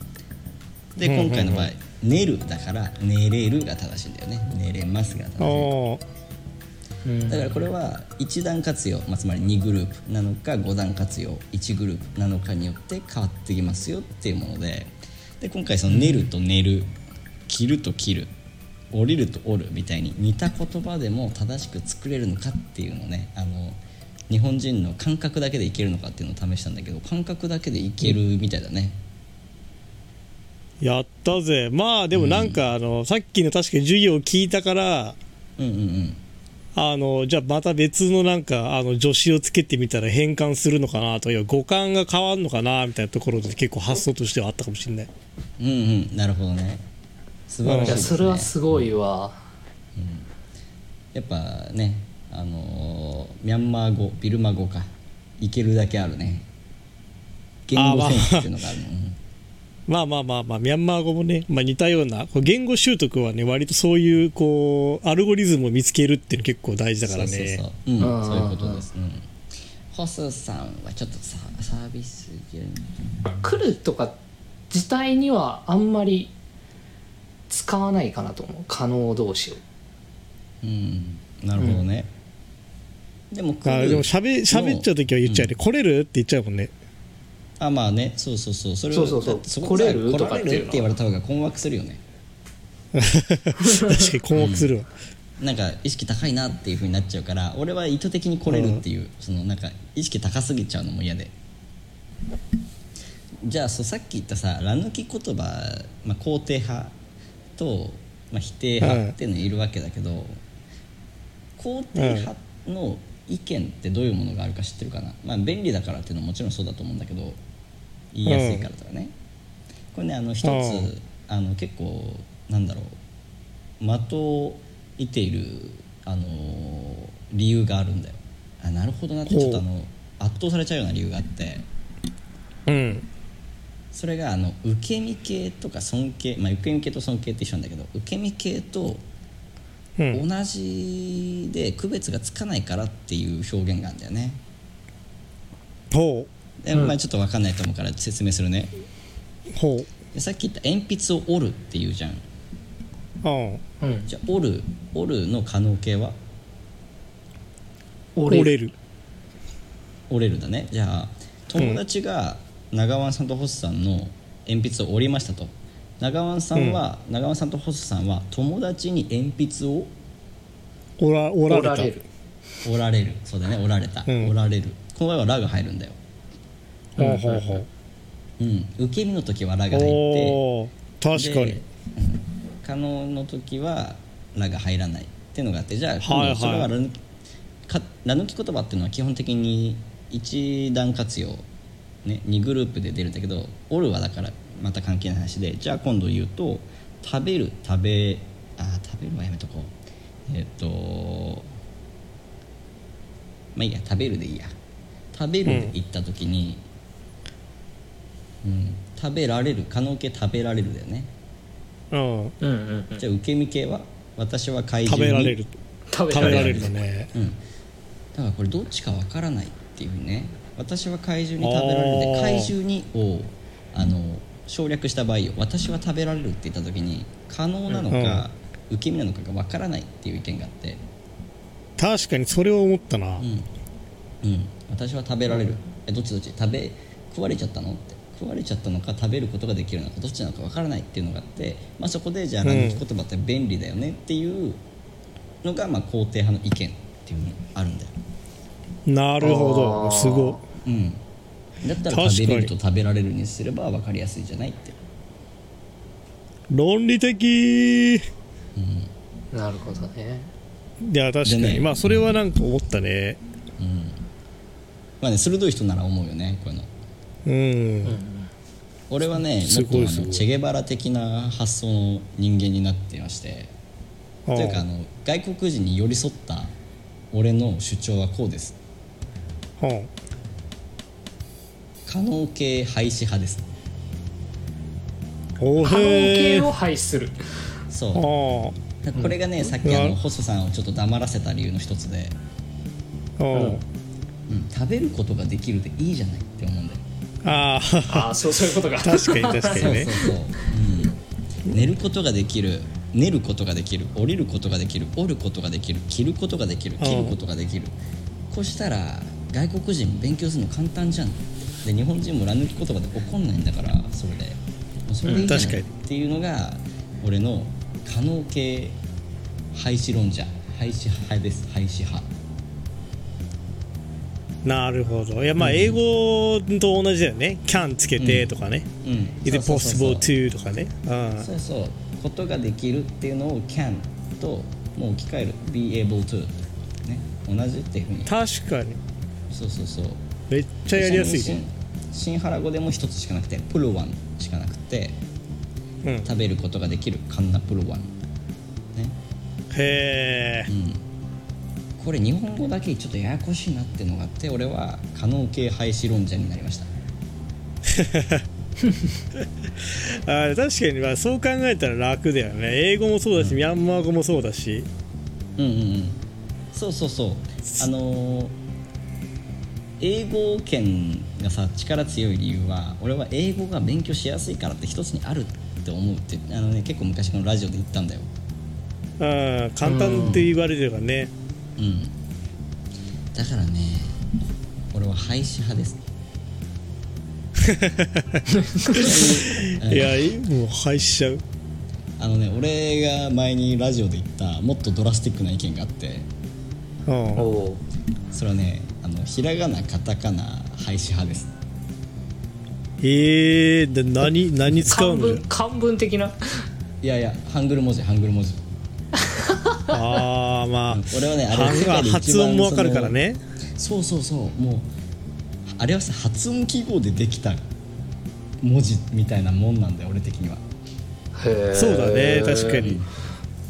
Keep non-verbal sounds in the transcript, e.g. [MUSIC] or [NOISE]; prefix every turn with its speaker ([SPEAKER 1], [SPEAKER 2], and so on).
[SPEAKER 1] で今回の場合「寝る」だから「寝れる」が正しいんだよね「寝れます」が
[SPEAKER 2] あ
[SPEAKER 1] 正し
[SPEAKER 2] ー
[SPEAKER 3] うん
[SPEAKER 1] いだからこれは1段活用、まあ、つまり2グループなのか5段活用1グループなのかによって変わってきますよっていうものでで今回その「寝る」と「寝る」「切る」と「切る」「降りる」と「降る」みたいに似た言葉でも正しく作れるのかっていうのをねあの日本人の感覚だけでいけるのかっていうのを試したんだけど感覚だけでいけるみたいだね。
[SPEAKER 2] やったぜまあでもなんかあの、さっきの確かに授業を聞いたから
[SPEAKER 1] うんうんうん
[SPEAKER 2] あのじゃあまた別のなんかあの助詞をつけてみたら変換するのかなとかいや語感が変わるのかなみたいなところで結構発想としてはあったかもしれない
[SPEAKER 1] うんうんなるほどね素晴ら
[SPEAKER 3] い
[SPEAKER 1] しい
[SPEAKER 3] や
[SPEAKER 1] です
[SPEAKER 3] そ
[SPEAKER 1] ね
[SPEAKER 3] れはすごいわ
[SPEAKER 1] やっぱねあのーミャンマー語ビルマ語かいけるだけあるね言語センスっていうのがあるの、
[SPEAKER 2] まあまあまあまあミャンマー語もね、まあ、似たようなこう言語習得はね割とそういうこうアルゴリズムを見つけるっていうの結構大事だからね
[SPEAKER 1] そうそうそう,、うん、
[SPEAKER 3] うん
[SPEAKER 1] そういうことです、うん、ホスさんはちょっとササービス業に
[SPEAKER 3] 来るとか自体にはあんまり使わないかなと思う可能動詞を
[SPEAKER 1] うんなるほどね、でも
[SPEAKER 2] あ
[SPEAKER 1] 来
[SPEAKER 2] でも
[SPEAKER 1] る
[SPEAKER 2] しゃべしゃべっちゃう時は言っちゃうよね、来れるって言っちゃうもん
[SPEAKER 1] [LAUGHS]
[SPEAKER 2] ね
[SPEAKER 1] あまあねそうそうそうそれを
[SPEAKER 3] そうそうそう
[SPEAKER 1] だってこ
[SPEAKER 3] 来
[SPEAKER 1] から
[SPEAKER 3] れる
[SPEAKER 1] 来
[SPEAKER 3] と
[SPEAKER 1] ら
[SPEAKER 3] かっ
[SPEAKER 1] れ
[SPEAKER 3] て
[SPEAKER 1] る
[SPEAKER 3] いうのは
[SPEAKER 1] って言われた方が困惑するよね
[SPEAKER 2] 確かに困惑するわ、
[SPEAKER 1] なんか意識高いなっていう風になっちゃうから俺は意図的に来れるっていう、そのなんか意識高すぎちゃうのも嫌でじゃあそうさっき言ったさら抜き言葉、まあ、肯定派と、まあ、否定派っていうのいるわけだけど、肯定派の意見ってどういうものがあるか知ってるかな、まあ、便利だからっていうのはもちろんそうだと思うんだけど言いやすいからとかね、これねあの一つ、
[SPEAKER 2] うん
[SPEAKER 1] あの結構なんだろう的を射ている、あの理由があるんだよあなるほどなってちょっとあの圧倒されちゃうような理由があって。
[SPEAKER 2] うん
[SPEAKER 1] それがあの受け身系とか尊敬、まあ、受け身系と尊敬って一緒なんだけど受け身系と
[SPEAKER 2] うん
[SPEAKER 1] 同じで区別がつかないからっていう表現があるんだよね、
[SPEAKER 2] ほ
[SPEAKER 1] でまあ、ちょっと分かんないと思うから説明するね
[SPEAKER 2] うほう
[SPEAKER 1] でさっき言った鉛筆を折るっていうじゃん
[SPEAKER 2] あ
[SPEAKER 3] うん、
[SPEAKER 1] じゃあ折る折るの可能形は
[SPEAKER 2] 折
[SPEAKER 3] 折
[SPEAKER 2] れ
[SPEAKER 3] れる
[SPEAKER 2] る
[SPEAKER 1] 折れるだねじゃあ友達が長湾さんと星さんの鉛筆を折りましたと長湾さんは、長湾さんと星さんは友達に鉛筆を
[SPEAKER 2] 折ら折られ
[SPEAKER 3] 折
[SPEAKER 2] た
[SPEAKER 3] られる
[SPEAKER 1] 折られるそうだね折られた、
[SPEAKER 2] うん
[SPEAKER 1] 折られるこの場合は「ら」が入るんだよ、
[SPEAKER 2] ほうほうほう
[SPEAKER 1] うん、受け身の時は「ら」が入って
[SPEAKER 2] おー確
[SPEAKER 1] で
[SPEAKER 2] かに
[SPEAKER 1] うん可能の時は「ら」が入らないっていうのがあってじゃあ、
[SPEAKER 2] はいはい
[SPEAKER 1] それはら抜きか「ら」抜き言葉っていうのは基本的に一段活用、ね、2グループで出るんだけど「折る」はだからまた関係ない話でじゃあ今度言うと「食べる」「食べ」あー食べるはやめとこうえっとまあいいや食べるでいいや食べるで行った時に、うん食べられる可能形食べられるだよね
[SPEAKER 2] うん
[SPEAKER 3] うんうんうん
[SPEAKER 1] じゃあ受け身系は私は怪
[SPEAKER 2] 食
[SPEAKER 1] 獣
[SPEAKER 2] べ
[SPEAKER 1] に
[SPEAKER 2] られる
[SPEAKER 3] 食べ
[SPEAKER 2] 食べられ
[SPEAKER 3] る
[SPEAKER 2] るだね
[SPEAKER 1] うん、だからこれどっちかわからないっていうね私は怪獣に食べられる
[SPEAKER 2] あ
[SPEAKER 1] で
[SPEAKER 2] ー
[SPEAKER 1] 怪獣にをあの省略した場合よ私は食べられるって言った時に可能なのか、受け身なのかがわからないっていう意見があって
[SPEAKER 2] 確かにそれを思ったな
[SPEAKER 1] うん、うん、私は食べられる、えどっちどっち食べ食われちゃったのって食われちゃったのか食べることができるのかどっちなのかわからないっていうのがあって、まあ、そこでじゃあ
[SPEAKER 2] うん
[SPEAKER 1] 何き言葉って便利だよねっていうのが、まあ、肯定派の意見っていうのがあるんだよ、
[SPEAKER 2] なるほど
[SPEAKER 3] あー
[SPEAKER 2] すご
[SPEAKER 1] うん、だったら
[SPEAKER 2] 確かに
[SPEAKER 1] 食べれると食べられるにすれば分かりやすいじゃないって
[SPEAKER 2] い論理的い
[SPEAKER 3] なるほどね
[SPEAKER 2] や確か
[SPEAKER 1] でね
[SPEAKER 2] にまあそれはなんか思ったね
[SPEAKER 1] まあね鋭い人なら思うよねこういうの
[SPEAKER 2] うん
[SPEAKER 1] 俺はね
[SPEAKER 2] す
[SPEAKER 1] もっとあ
[SPEAKER 2] ごい
[SPEAKER 1] の
[SPEAKER 2] すごい
[SPEAKER 1] チェゲバラ的な発想の人間になってまして
[SPEAKER 2] あ
[SPEAKER 1] というかあ
[SPEAKER 2] あ
[SPEAKER 1] の外国人に寄り添った俺の主張はこうです可能形廃止派です
[SPEAKER 2] お
[SPEAKER 3] 可能
[SPEAKER 2] へ
[SPEAKER 3] 形
[SPEAKER 2] え
[SPEAKER 3] を廃止する
[SPEAKER 1] そ
[SPEAKER 2] あ
[SPEAKER 1] うこれがねさっきあの
[SPEAKER 2] うん
[SPEAKER 1] 細さんをちょっと黙らせた理由の一つで、
[SPEAKER 2] ああ
[SPEAKER 1] うん、食べることができるでいいじゃないって思うんだよ
[SPEAKER 2] ああ
[SPEAKER 3] ああそうそういうことが
[SPEAKER 2] [LAUGHS] 確かに確か
[SPEAKER 1] そ
[SPEAKER 2] に
[SPEAKER 1] う [LAUGHS]
[SPEAKER 2] ね
[SPEAKER 1] そうそう、うん、寝ることができる寝ることができる降りることができる折ることができる着ることができる切ることができるこうしたら外国人勉強するの簡単じゃんで日本人も乱抜き言葉で怒んないんだからそれでもうそれでいいじゃない
[SPEAKER 2] うん確か
[SPEAKER 1] っていうのが俺の可能系廃止論者廃止派です廃止派
[SPEAKER 2] なるほどいやまあ英語と同じだよね「can」つけてとかね
[SPEAKER 1] う
[SPEAKER 2] 「
[SPEAKER 1] ん
[SPEAKER 2] is it
[SPEAKER 1] そうそうそう
[SPEAKER 2] possible to」とかねあ
[SPEAKER 1] そうそうことができるっていうのを can ともう置き換える be able to ね同じっていうふうに
[SPEAKER 2] 確かに
[SPEAKER 1] そうそうそう
[SPEAKER 2] めっちゃやりやすいね
[SPEAKER 1] 新原語でも一つしかなくてプロワンしかなくて
[SPEAKER 2] うんへ
[SPEAKER 1] 食べることができるカンナプロワンね
[SPEAKER 2] え
[SPEAKER 1] これ日本語だけちょっとややこしいなっていうのがあって俺は可能形廃止論者になりました
[SPEAKER 2] あー確かにまあそう考えたら楽だよね英語もそうだし、ミャンマー語もそうだし
[SPEAKER 1] うんうんうんそうそうそうあのー英語圏がさ力強い理由は俺は英語が勉強しやすいからって一つにあるって思うってあの、ね、結構昔このラジオで言ったんだよ
[SPEAKER 2] うん簡単って言われてるからね
[SPEAKER 1] うんだからね俺は廃止派ですうん
[SPEAKER 2] いやいもう廃止しちゃう
[SPEAKER 1] あのね俺が前にラジオで言ったもっとドラスティックな意見があって
[SPEAKER 2] うん
[SPEAKER 3] おお
[SPEAKER 1] それはねあのひらがなカタカナ廃止派です
[SPEAKER 2] えー、で何何使
[SPEAKER 3] 漢
[SPEAKER 2] うの
[SPEAKER 3] 文漢文的ない
[SPEAKER 1] やいやハングル文字ハングル文字
[SPEAKER 2] ああまあ
[SPEAKER 1] [LAUGHS] 俺はねあ
[SPEAKER 2] は
[SPEAKER 1] れ世界で一番
[SPEAKER 2] 発音もわかる
[SPEAKER 1] その
[SPEAKER 2] からね
[SPEAKER 1] そうそうそうもうあれはさ発音記号でできた文字みたいなもんなんだよ俺的には
[SPEAKER 2] そうだね確かに